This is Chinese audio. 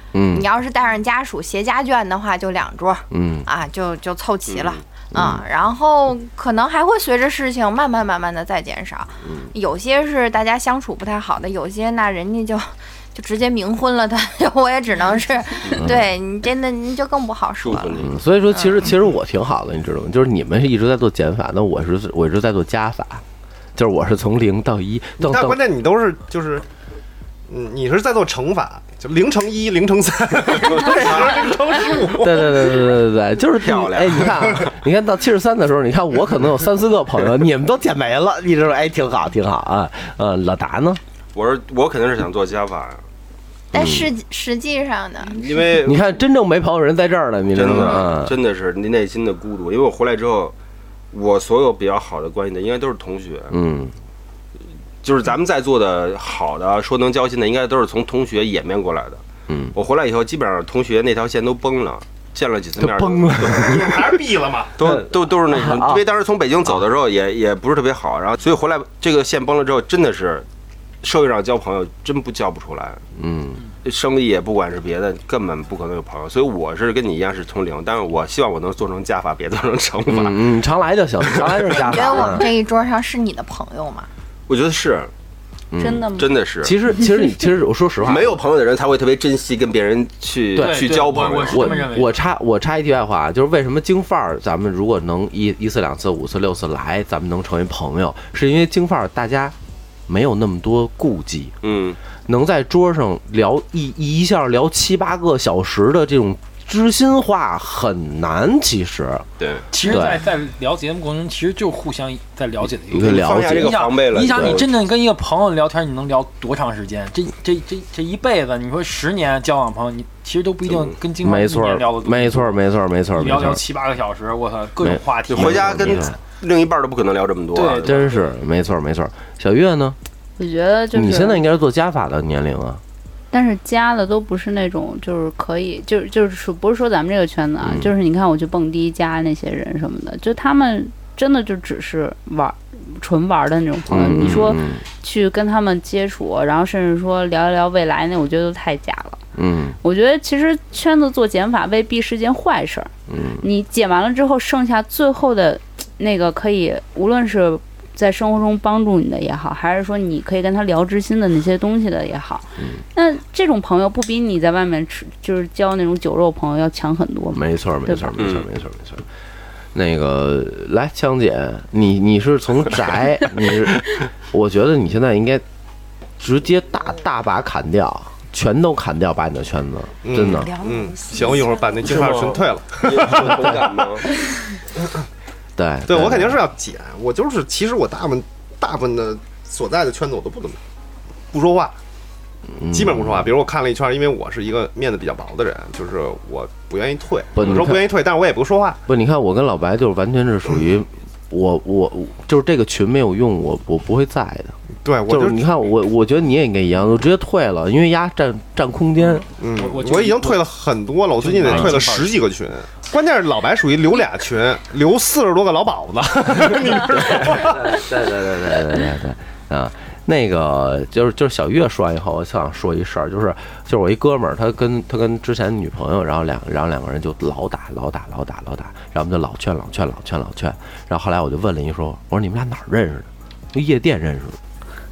嗯你要是带上家属携家眷的话，就两桌嗯啊，就就凑齐了。啊，然后可能还会随着事情慢慢慢慢的再减少，嗯有些是大家相处不太好的，有些那人家就 就直接冥婚了，他我也只能是，对你真的你就更不好说树了分。离， 嗯，所以说其实其实我挺好的，你知道吗？就是你们是一直在做减法，那我是我一直在做加法，就是我是从零到一，到但到关键你都是就是，嗯，你是在做乘法，就零乘一，零 乘三，零乘十五。对对对对对对对，就是漂亮哎，你看 啊，你看到七十三的时候，你看我可能有三四个朋友，你们都减没了，你知道吗？哎，挺好，挺好啊。呃，老达呢？我是我肯定是想做加法啊呀，嗯但实实际上呢，因为你看真正没朋友人在这儿呢，你知真道的吗？嗯真的是你内心的孤独，因为我回来之后，我所有比较好的关系的应该都是同学，嗯就是咱们在座的好的说能交心的，应该都是从同学演变过来的。嗯，我回来以后，基本上同学那条线都崩了，见了几次面都崩了，还是毙了嘛？ 都都都是那种，啊因为当时从北京走的时候也也不是特别好，然后所以回来这个线崩了之后，真的是社会上交朋友真不交不出来，嗯生意也不管是别的，根本不可能有朋友。所以我是跟你一样是从零，但是我希望我能做成加法，别做成乘法。嗯嗯，常来就行，常来就是加觉得我法啊们。这一桌上是你的朋友吗？我觉得是，真嗯的吗？真的是，嗯其实其实你其实我说实话，没有朋友的人才会特别珍惜跟别人去对去对交我朋友我。是 我这么认为我插我插一句外话，啊就是为什么京范儿咱们如果能一一次两次五次六次来，咱们能成为朋友，是因为京范儿大家没有那么多顾忌，嗯，能在桌上聊一一下聊七八个小时的这种知心话很难，其实对，其实对在，在聊节目过程中，其实就互相在了解的一一个个过程。了放下这解个防备了。你想，对你真正跟一个朋友聊天，你能聊多长时间？这这这这一辈子，你说十年交往朋友，你其实都不一嗯定跟经常没一错儿年聊的，没错儿，没错儿，没错儿，没聊错聊儿，七八个小时，我操，各种话题。就回家跟没错另一半都不可能聊这么多啊。对真是没错儿，没错儿。小月呢？我觉得就是你现在应该是做加法的年龄啊，但是加的都不是那种，就是可以，就是就是说不是说咱们这个圈子嗯啊，就是你看我去蹦迪加那些人什么的，就他们真的就只是玩儿纯玩儿的那种朋友。嗯，你说嗯去跟他们接触，然后甚至说聊一聊未来那，我觉得都太假了。嗯我觉得其实圈子做减法未必是件坏事儿，嗯你减完了之后，剩下最后的那个可以，无论是在生活中帮助你的也好，还是说你可以跟他聊知心的那些东西的也好，嗯那这种朋友不比你在外面吃就是交那种酒肉朋友要强很多嗯，吗？没错儿，没错儿，对没吧错嗯儿，没错儿，没错儿。那个，来，江姐，你 你是从 宅，你是，我觉得你现在应该直接大大把砍掉，全都砍掉，把你的圈嗯子，真的。嗯，行，我一会儿把那金发群退了。你有同感吗？对，对对我肯定是要减。我就是，其实我大部分大部分的所在的圈子我都不怎么不说话，嗯基本不说话。比如我看了一圈，因为我是一个面子比较薄的人，就是我不愿意退，不有你时候不看愿意退，但是我也不说话。不，你看我跟老白就是完全是属于我我我就是这个群没有用，我我不会在的。对，我就是你看我，我觉得你也应该一样，我直接退了，因为压占占空间。嗯我，我就我已经退了很多了，我最近得退了十几个群。关键是老白属于留俩群，留四十多个老鸨 子，你知道吗？ 对对对对对对对啊！那个就是就是小月说完以后，我想说一事儿，就是就是我一哥们儿，他跟他跟之前女朋友，然后两然后两个人就老打老打老打老打，然后我们就老劝老劝老劝老劝，然后后来我就问了一说，我说你们俩哪儿认识的？就夜店认识的。